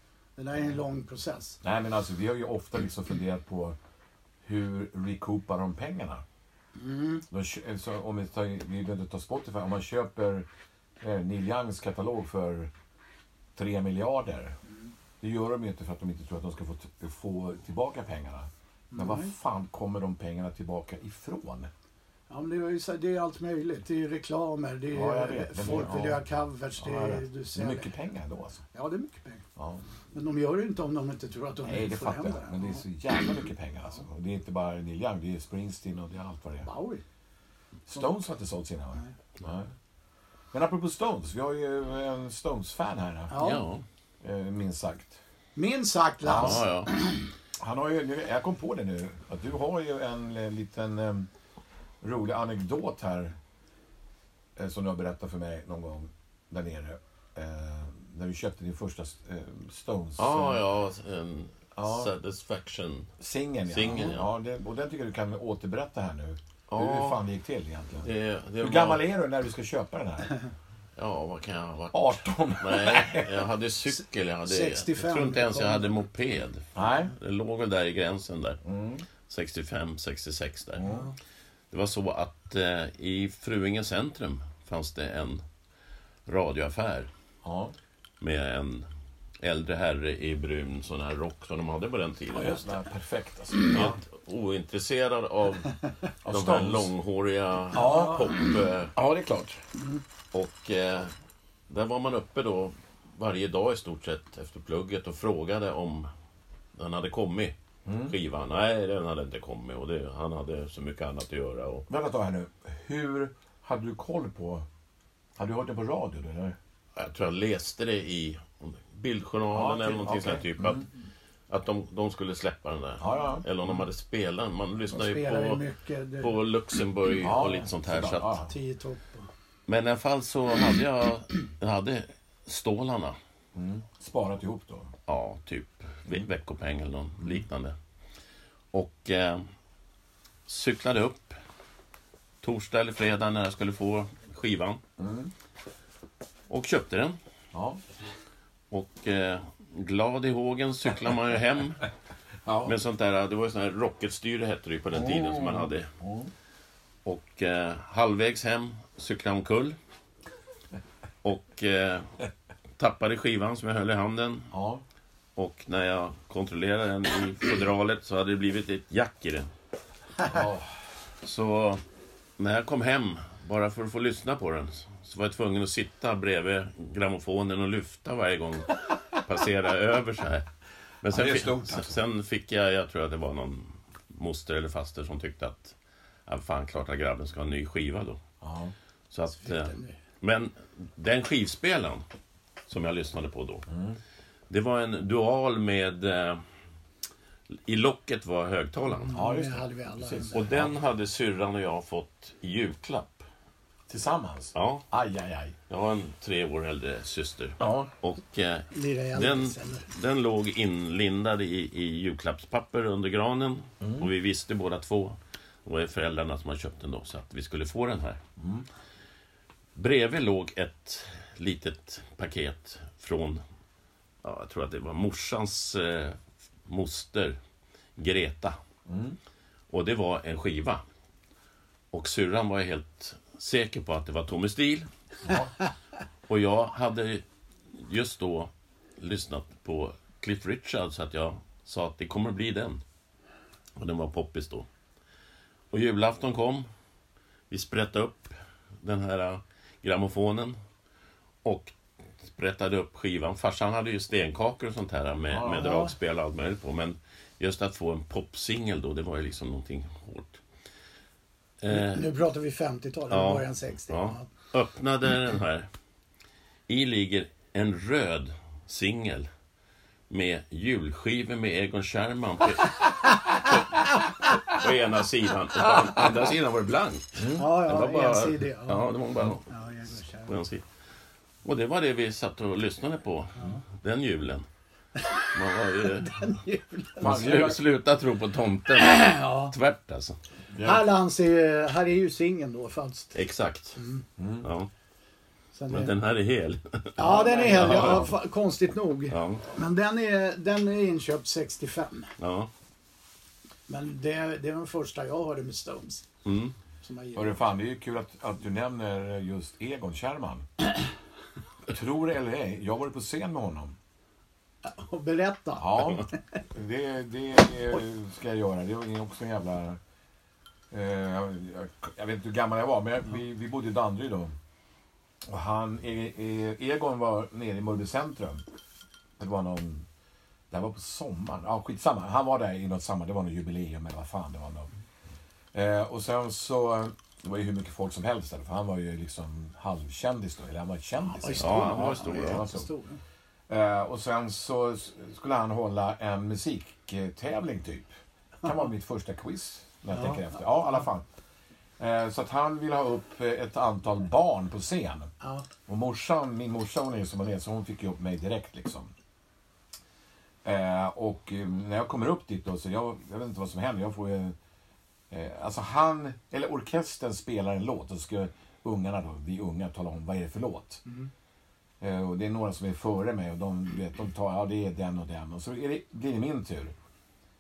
Det där är en lång process. Nej, men alltså vi har ju ofta liksom funderat på hur recoupar de pengarna? Mm. De, kö- så om vi, tar, vi behöver inte ta Spotify. Om man köper eh, Neil Youngs katalog för 3 miljarder. Det gör de ju inte för att de inte tror att de ska få, t- få tillbaka pengarna. Men var fan kommer de pengarna tillbaka ifrån? Ja, men det, är ju, så- det är allt möjligt. Det är ju reklamer, det är, Ja, jag vet. Men folk det- vill ja. göra covers. Ja, Det, jag är, vet. du det ser är det. mycket pengar då alltså. Ja, det är mycket pengar. Ja. Men de gör det inte om de inte tror att de Nej, det får fattar hem jag. Men det är så jävla mycket pengar alltså. Och det är inte bara Neil Young, det är Springsteen och det är allt vad det är. Ja. Bowie. Stones har inte sålt sina va? Nej. Nej. Men apropå Stones, vi har ju en Stones-fan här. Ja. Ja, eh, Minst sagt. Minst sagt Lans. ja, ja. Han har ju, nu, jag kom på det nu, att du har ju en eh, liten eh, rolig anekdot här. Eh, som du har berättat för mig någon gång där nere. Eh, när du köpte din första eh, Stones. Ah, Ja, eh, ja. En Ja. satisfaction. Singeln, ja. Singeln, ja. ja. det, och den tycker jag du kan återberätta här nu. Ja. Hur fan det gick till egentligen. Det, det Hur var- gammal är du när du ska köpa den här? Ja, vad kan jag ha varit? 18? Nej, jag hade cykel. Jag, hade, 65 jag tror inte ens jag hade moped. Nej. Mm. Det låg väl där i gränsen där. 65, 66 där. Det var så att eh, i Fruinge centrum fanns det en radioaffär Ja. med en äldre herre i brun sån här rock som de hade på den tiden. Ja, just det. Perfekt alltså. Helt ointresserad av de här Stones. långhåriga Ja. pop... Eh, Ja, det är klart. och eh, där var man uppe då varje dag i stort sett efter plugget och frågade om den hade kommit. Mm. Skivan, nej den hade inte kommit och det, han hade så mycket annat att göra. Och, Vänta ett tag här nu. Hur hade du koll på... Hade du hört det på radio då, eller? jag tror jag läste det i Ja, Bildjournalen okej, eller någonting sånt här okej. Mm. typ. Att, att de, de skulle släppa den där. Ja, ja. Eller om de hade spelat den. Man lyssnade ju Spelar ju på, mycket. Det, på Luxemburg Ja, och lite sånt här. Så sådär, att, ja. Tio topp. Men i alla fall så hade jag, jag hade stålarna. Mm. Sparat ihop då? Ja, typ ve- veckopeng eller något liknande. Och eh, cyklade upp torsdag eller fredag när jag skulle få skivan. Och köpte den. Ja. Och eh, glad i hågen cyklar man ju hem Ja. med sånt där. Det var ju sån här rocketstyre hette det ju på den tiden som man hade. Och eh, halvvägs hem cyklade jag omkull. Och eh, tappade skivan som jag höll i handen. ja. Och när jag kontrollerade den i fodralet så hade det blivit ett jack i den. ja. Så när jag kom hem, bara för att få lyssna på den, så var jag tvungen att sitta bredvid grammofonen och lyfta varje gång. Passera över så här. Men sen, det är fi- stort, alltså. sen fick jag, jag tror att det var någon moster eller faster som tyckte att ja, fan klart att grabben ska ha en ny skiva då. ja. Så att, eh, men den skivspelaren som jag lyssnade på då. Det var en dual med... Eh, I locket var högtalaren. Ja, det just det. hade vi alla. Precis. Och den hade syrran och jag fått i julklapp. tillsammans. Ja, Aj, aj, aj. jag har en tre år äldre syster. Ja. Och eh, Lirar jag den, Alex, eller? den låg inlindad i, i julklappspapper under granen. Och vi visste båda två, det var ju föräldrarna som hade köpt den då, så att vi skulle få den här. Bredvid låg ett litet paket från, ja, jag tror att det var morsans eh, moster, Greta. Och det var en skiva. Och syrran var ju helt säker på att det var Tommy Steele. Och jag hade just då lyssnat på Cliff Richard så att jag sa att det kommer att bli den. Och den var poppis då. Och julafton kom. Vi sprättade upp den här eh, grammofonen. Och sprättade upp skivan. Farsan hade ju stenkakor och sånt här äh, med, med Ja. dragspel och allt möjligt på. Men just att få en popsingel då, det var ju liksom någonting hårt. Eh, Nu pratar vi 50-talet, Ja. början 60. Ja. Öppnade den här. I ligger en röd singel med julskivor med Egon Scherman på, på, på ena sidan. Och På an- andra sidan var det blankt. Ja, det Mm. ja, var bara, ensidig. Ja. ja, det var bara Ja, jag går så här. på en sida. Och det var det vi satt och lyssnade på den julen. Man var ju Fan, slu, jag, sluta tro på tomten. Tvärt alltså. Här, anser, ju- här är ju singeln då fast. Exakt. Mm. Ja. Sen Men är, den här är hel. ja, den är hel. Ja, Ja, ja. fa- konstigt nog. Ja. Men den är, den är inköpt 65. Ja. Men det, det var den första jag hörde med Stones. Mm. Som jag gillar. hörru, fan, det är ju kul att, att du nämner just Egon Kärrman. Tror det eller ej, jag har varit på scen med honom. Och berätta. Ja, det, det eh, ska jag göra. Det var också en jävla... Eh, jag, jag vet inte hur gammal jag var, men jag, vi, vi bodde i Danderyd då. Och han, E- E- Egon var nere i Mörby centrum. Det var någon... Det här var på sommaren. Ja, skitsamma. Han var där i något sammanhang. Det var något jubileum eller vad fan det var. Då. Eh, och sen så... Det var ju hur mycket folk som helst där, för han var ju liksom halvkändis då. Eller han var kändis. Oj, Ja, han var Ja, stor. han Ja. var stor. stor. Eh, och sen så s- skulle han hålla en musiktävling typ. Det kan vara mitt första quiz när jag Ja. tänker efter. Ja, i alla fall. Eh, så att han ville ha upp eh, ett antal barn på scen. Ja. Och morsan, min morsa hon är ju som hon är så hon fick ju upp mig direkt liksom. Eh, och eh, när jag kommer upp dit då så jag, jag vet inte vad som händer. Jag får ju... Eh, alltså han, eller orkestern spelar en låt och ska ungarna då, vi unga, tala om vad är det för låt. Eh, och det är några som är före mig och de, du vet, de tar, ja det är den och den. Och så är det, blir det min tur.